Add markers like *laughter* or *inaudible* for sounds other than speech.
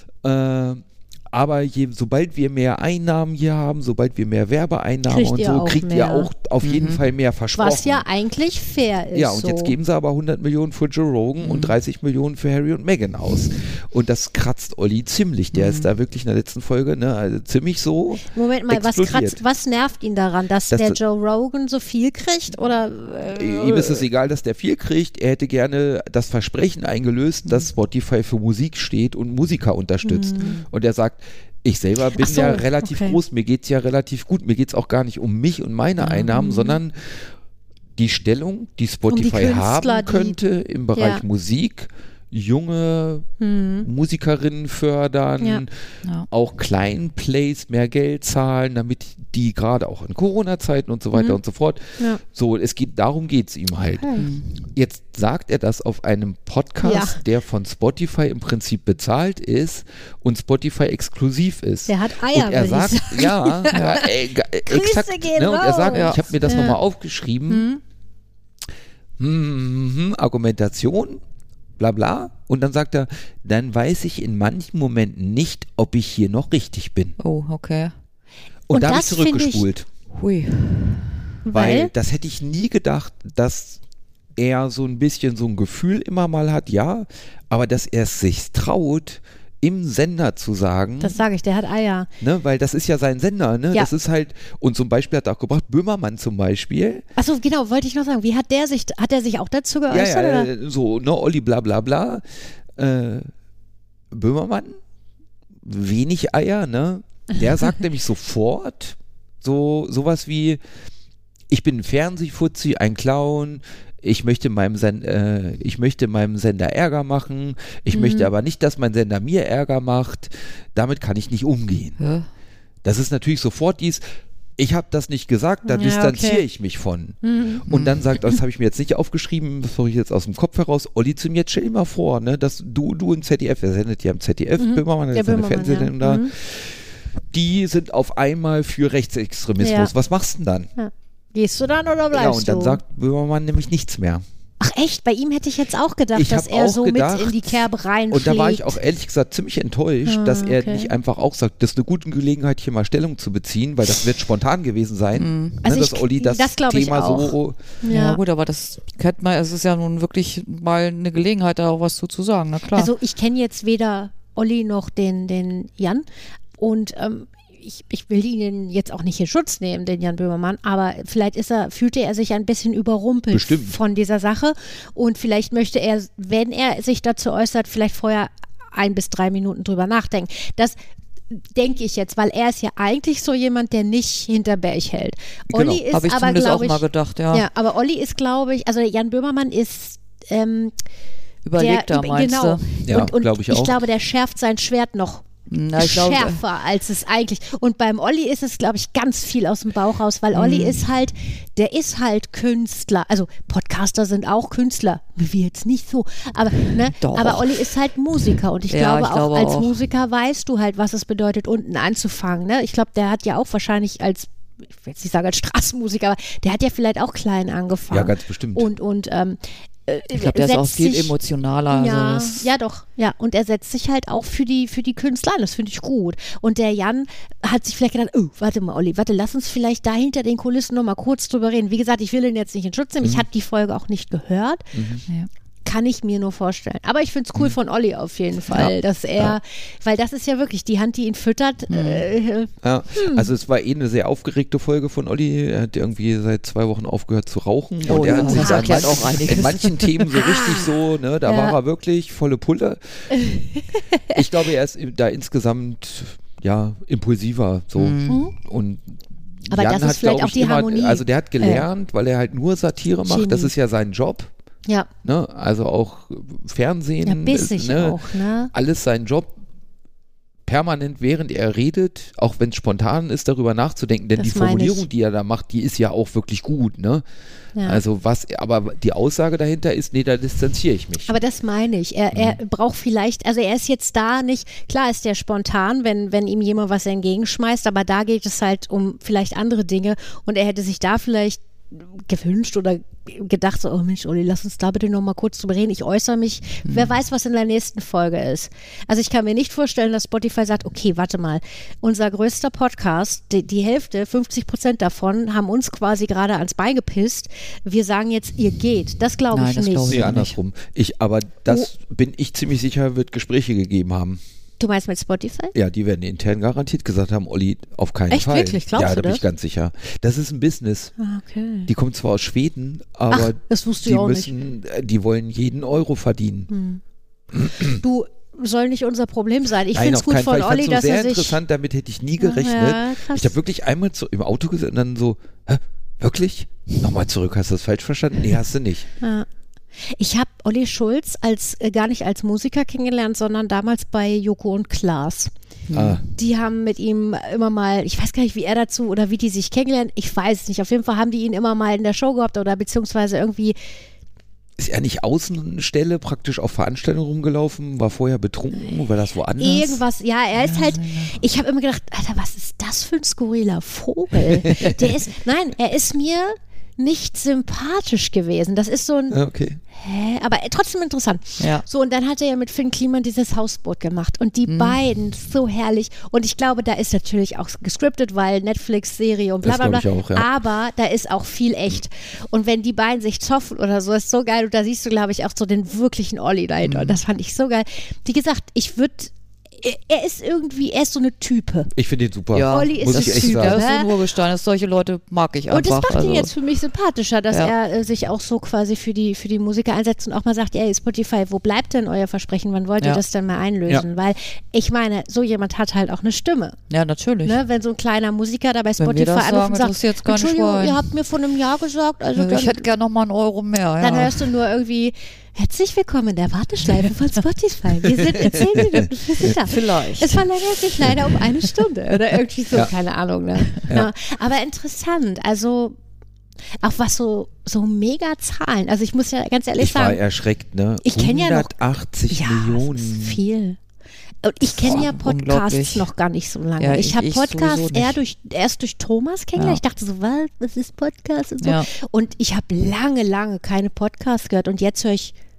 Äh, aber je, sobald wir mehr Einnahmen hier haben, sobald wir mehr Werbeeinnahmen Kriegt und so, kriegt mehr. ihr auch auf jeden Fall mehr versprochen. Was ja eigentlich fair ist. Ja, und so. jetzt geben sie aber 100 Millionen für Joe Rogan Mhm. und 30 Millionen für Harry und Meghan aus. Und das kratzt Olli ziemlich. Der Mhm. ist da wirklich in der letzten Folge ne, also ziemlich so. Moment mal, was explodiert. kratzt, was nervt ihn daran, dass Dass der das- Joe Rogan so viel kriegt? Oder äh, Ihm ist es egal, dass der viel kriegt. Er hätte gerne das Versprechen eingelöst, dass Spotify für Musik steht und Musiker unterstützt. Und er sagt, ich selber bin so, ja relativ okay. groß, mir geht es ja relativ gut. Mir geht es auch gar nicht um mich und meine Einnahmen, sondern die Stellung, die Spotify haben die- könnte im Bereich Ja. Musik, junge Musikerinnen fördern, Ja. Ja. auch kleinen Plays mehr Geld zahlen, damit die gerade auch in Corona-Zeiten und so weiter und so fort. Ja. So, es geht, darum geht es ihm halt. Jetzt sagt er das auf einem Podcast, der von Spotify im Prinzip bezahlt ist und Spotify exklusiv ist. Der hat Eier, Und er sagt, sagen. ja, ja *laughs* äh, äh, Grüße exakt. gehen Ne, und er sagt, ich habe mir das Ja. nochmal aufgeschrieben. Hm, hm, hm, Argumentation, bla bla. Und dann sagt er, dann weiß ich in manchen Momenten nicht, ob ich hier noch richtig bin. Oh, okay. Und, Und da habe ich find ich- zurückgespult. Hui. Weil Weil? das hätte ich nie gedacht, dass er so ein bisschen so ein Gefühl immer mal hat, ja, aber dass er es sich traut, im Sender zu sagen, Das sage ich, der hat Eier. ne, weil das ist ja sein Sender, ne? Ja. Das ist halt, und zum Beispiel hat er auch gebracht, Böhmermann zum Beispiel, Achso, genau, wollte ich noch sagen. Wie hat der sich, hat er sich auch dazu ja, geäußert? ja, oder? äh, so, ne, Olli bla bla bla, äh, Böhmermann, wenig Eier, ne? Der *laughs* sagt nämlich sofort so sowas wie, ich bin ein Fernsehfuzzi, ein Clown, ich möchte meinem Sen äh, ich möchte meinem Sender Ärger machen, ich Mhm. möchte aber nicht, dass mein Sender mir Ärger macht. Damit kann ich nicht umgehen. Ja. Das ist natürlich sofort dies, ich habe das nicht gesagt, da Ja, distanziere okay. ich mich von. Mhm. Und dann sagt, das habe ich mir jetzt nicht aufgeschrieben, das mache ich jetzt aus dem Kopf heraus, Olli zu mir, dir mal vor, ne, dass du, du im ZDF, er sendet ja im ZDF, Böhmermann, Mhm. Der der seine Böhmermann, Fernsehsendung ja. da, Mhm. die sind auf einmal für Rechtsextremismus. Ja. Was machst du denn dann? Gehst du dann oder bleibst Ja, und dann du? sagt Böhmermann nämlich nichts mehr. Ach echt, bei ihm hätte ich jetzt auch gedacht, Ich dass er so gedacht, mit in die Kerbe reinschlägt. Und da war ich auch ehrlich gesagt ziemlich enttäuscht, Ah, dass er okay. nicht einfach auch sagt, das ist eine gute Gelegenheit, hier mal Stellung zu beziehen, weil das wird spontan gewesen sein, ne, Also dass ich- Olli das, das Thema so Ja. Ja. gut, aber das könnte man, es ist ja nun wirklich mal eine Gelegenheit, da auch was zu, zu sagen, na klar. Also ich kenne jetzt weder Olli noch den, den Jan und ähm, ich, ich will ihn jetzt auch nicht in Schutz nehmen, den Jan Böhmermann, aber vielleicht ist er, fühlte er sich ein bisschen überrumpelt Bestimmt. von dieser Sache und vielleicht möchte er, wenn er sich dazu äußert, vielleicht vorher ein bis drei Minuten drüber nachdenken. Das denke ich jetzt, weil er ist ja eigentlich so jemand, der nicht hinter Berg hält. Genau. Olli ist Habe ich aber, zumindest auch glaube ich, mal gedacht, ja. ja, aber Olli ist, glaube ich, also Jan Böhmermann ist ähm, Überlegt da, der, meinst genau. du? Ja, und und glaub ich ich glaube, der schärft sein Schwert noch Na, ich glaube, schärfer, als es eigentlich. Und beim Olli ist es, glaube ich, ganz viel aus dem Bauch raus, weil Olli Mhm. ist halt, der ist halt Künstler. Also Podcaster sind auch Künstler. Wir jetzt nicht so. Aber, ne? Doch. aber Olli ist halt Musiker. Und ich Ja, glaube ich auch, glaube als auch. Musiker weißt du halt, was es bedeutet, unten anzufangen. Ne? Ich glaube, der hat ja auch wahrscheinlich als ich will jetzt nicht sagen als Straßenmusiker, aber der hat ja vielleicht auch klein angefangen. Ja, ganz bestimmt. Und, und ähm, äh, ich glaube, der ist auch viel sich- emotionaler. ja, also ja, doch. Ja, und er setzt sich halt auch für die, für die Künstler ein. Das finde ich gut. Und der Jan hat sich vielleicht gedacht, oh, warte mal, Olli, warte, lass uns vielleicht da hinter den Kulissen noch mal kurz drüber reden. Wie gesagt, ich will ihn jetzt nicht in Schutz nehmen. Mhm. Ich habe die Folge auch nicht gehört. ja. Kann ich mir nur vorstellen. Aber ich finde es Mhm. cool von Olli auf jeden Fall, dass er, weil das ist ja wirklich die Hand, die ihn füttert. Mhm. Äh, Ja, Hm. also es war eh eine sehr aufgeregte Folge von Olli. Er hat irgendwie seit zwei Wochen aufgehört zu rauchen. Oh und er ja, hat sich das da in erklärt manchen, auch in manchen Themen so richtig so, ne, da Ja. war er wirklich volle Pulle. *laughs* Ich glaube, er ist da insgesamt ja impulsiver so Mhm. und Aber Jan das ist hat, vielleicht auch die immer, Harmonie. Also der hat gelernt, weil er halt nur Satire macht. Das Genie. ist ja sein Job. Ja, Ne? Also auch Fernsehen. ja, bissig ne? auch, ne? alles sein Job permanent, während er redet, auch wenn es spontan ist, darüber nachzudenken. Denn Das die. Formulierung, die er da macht, die ist ja auch wirklich gut. Ne? Ja. Also was, aber die Aussage dahinter ist, nee, da distanziere ich mich. Aber das meine ich. Er, er Mhm. braucht vielleicht, also er ist jetzt da nicht, klar ist der spontan, wenn, wenn ihm jemand was entgegenschmeißt, aber da geht es halt um vielleicht andere Dinge und er hätte sich da vielleicht gewünscht oder gedacht, so, oh Mensch, Olli, lass uns da bitte noch mal kurz drüber reden. Ich äußere mich. Wer weiß, was in der nächsten Folge ist. Also ich kann mir nicht vorstellen, dass Spotify sagt, okay, warte mal, unser größter Podcast, die, die Hälfte, 50 Prozent davon, haben uns quasi gerade ans Bein gepisst. Wir sagen jetzt, ihr geht. Das glaube ich das nicht. glaub ich Nee, andersrum. Ich, aber das bin ich ziemlich sicher, wird Gespräche gegeben haben. Du meinst mit Spotify? Ja, die werden intern garantiert gesagt haben, Olli, auf keinen Echt, Fall. wirklich? Glaubst ja, du da bin das? ich ganz sicher. Das ist ein Business. Ah, Okay. Die kommen zwar aus Schweden, aber Ach, das wusste die auch nicht. müssen, äh, die wollen jeden Euro verdienen. Du soll nicht unser Problem sein. Ich finde es gut von Fall. Olli, so dass sehr er sich. interessant, damit hätte ich nie gerechnet. Ja, ich habe wirklich einmal zu, im Auto gesessen und dann so, hä, wirklich? Nochmal zurück, hast du das falsch verstanden? Nee, hast du nicht. Ja. Ich habe Olli Schulz als äh, gar nicht als Musiker kennengelernt, sondern damals bei Joko und Klaas. Ah, Die haben mit ihm immer mal, ich weiß gar nicht, wie er dazu oder wie die sich kennengelernt, ich weiß es nicht. Auf jeden Fall haben die ihn immer mal in der Show gehabt oder beziehungsweise irgendwie, ist er nicht Außenstelle praktisch auf Veranstaltungen rumgelaufen? War vorher betrunken? War das woanders? Irgendwas, ja, er ist halt, ich habe immer gedacht, Alter, was ist das für ein skurriler Vogel? *laughs* Der ist, nein, er ist mir nicht sympathisch gewesen. Das ist so ein, Ja, okay. hä, aber trotzdem interessant. Ja. So, und dann hat er ja mit Finn Kliman dieses Hausboot gemacht. Und die beiden, so herrlich. Und ich glaube, da ist natürlich auch gescriptet, weil Netflix-Serie und bla bla bla. ich auch, ja. Aber da ist auch viel echt. Und wenn die beiden sich zoffen oder so, ist so geil. Und da siehst du, glaube ich, auch so den wirklichen Olli dahinter. Und das fand ich so geil. Wie gesagt, ich würde, er, er ist irgendwie, er ist so eine Type. Ich finde ihn super. Ja, Olli ist muss ein ich echt Typ, Der sagen. ist so ein ne? Urgestein. Das- Solche Leute mag ich einfach. Und das macht also, ihn jetzt für mich sympathischer, dass Ja. er äh, sich auch so quasi für die, für die Musiker einsetzt und auch mal sagt, ey, Spotify, wo bleibt denn euer Versprechen? Wann wollt ihr Ja. das denn mal einlösen? Weil ich meine, so jemand hat halt auch eine Stimme. Ja, natürlich. Ne? Wenn so ein kleiner Musiker da bei Spotify anruft sagen, und sagt, interessiert's gar nicht Entschuldigung, ihr habt mir vor einem Jahr gesagt, also dann, ich hätte gerne noch mal einen Euro mehr. dann ja. hörst du nur irgendwie, herzlich willkommen in der Warteschleife von Spotify. Wir sind in zehn Minuten für Sie da. Vielleicht. Es verlängert sich leider um eine Stunde oder irgendwie so, Ja. keine Ahnung. Ne? Ja. Aber interessant, also auch was so, so mega Zahlen. Also ich muss ja ganz ehrlich Ich war sagen, erschreckt, ne? Ich kenn ja noch- 180 ja, Millionen. das ist viel. Und ich kenne ja Podcasts noch gar nicht so lange. Ja, ich ich- habe Podcasts eher durch, erst durch Thomas kennengelernt. Ja. Ich dachte so, was, was ist Podcast und so. Ja. Und ich habe lange, lange keine Podcasts gehört und jetzt höre ich